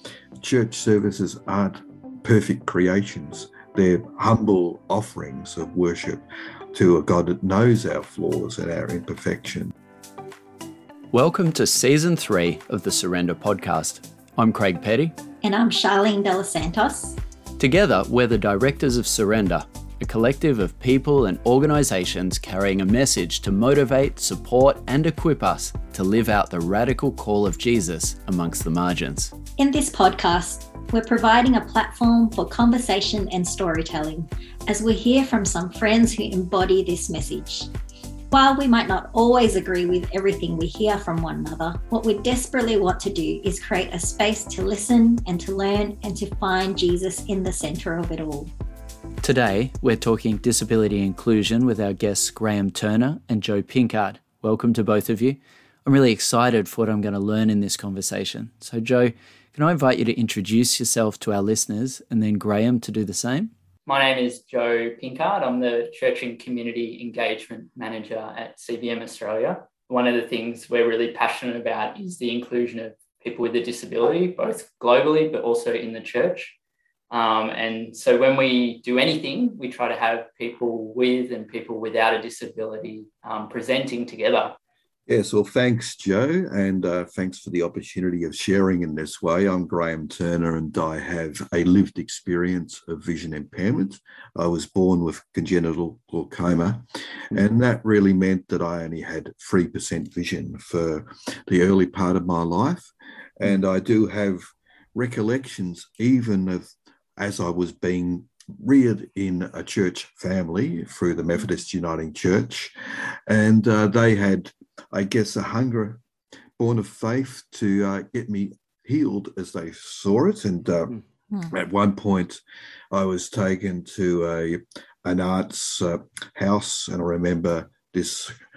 church services aren't perfect creations. They're humble offerings of worship to a God that knows our flaws and our imperfection. Welcome to season three of the Surrender podcast. I'm Craig Petty. And I'm Charlene Della Santos. Together, we're the directors of Surrender, a collective of people and organisations carrying a message to motivate, support, and equip us to live out the radical call of Jesus amongst the margins. In this podcast, we're providing a platform for conversation and storytelling as we hear from some friends who embody this message. While we might not always agree with everything we hear from one another, what we desperately want to do is create a space to listen and to learn and to find Jesus in the centre of it all. Today, we're talking disability inclusion with our guests Graham Turner and Joe Pinkard. Welcome to both of you. I'm really excited for what I'm going to learn in this conversation. So, Joe, can I invite you to introduce yourself to our listeners and then Graham to do the same? My name is Joe Pinkard. I'm the Church and Community Engagement Manager at CBM Australia. One of the things we're really passionate about is the inclusion of people with a disability, both globally but also in the church. Um, and so when we do anything, we try to have people with and people without a disability um, presenting together. Yes, well, thanks, Joe, and uh, thanks for the opportunity of sharing in this way. I'm Graham Turner, and I have a lived experience of vision impairment. I was born with congenital glaucoma, and that really meant that I only had 3% vision for the early part of my life. And I do have recollections even of as I was being reared in a church family through the Methodist Uniting Church, and uh, they had, I guess, a hunger born of faith to uh, get me healed as they saw it. And uh, mm-hmm. at one point, I was taken to a an arts uh, house, and I remember this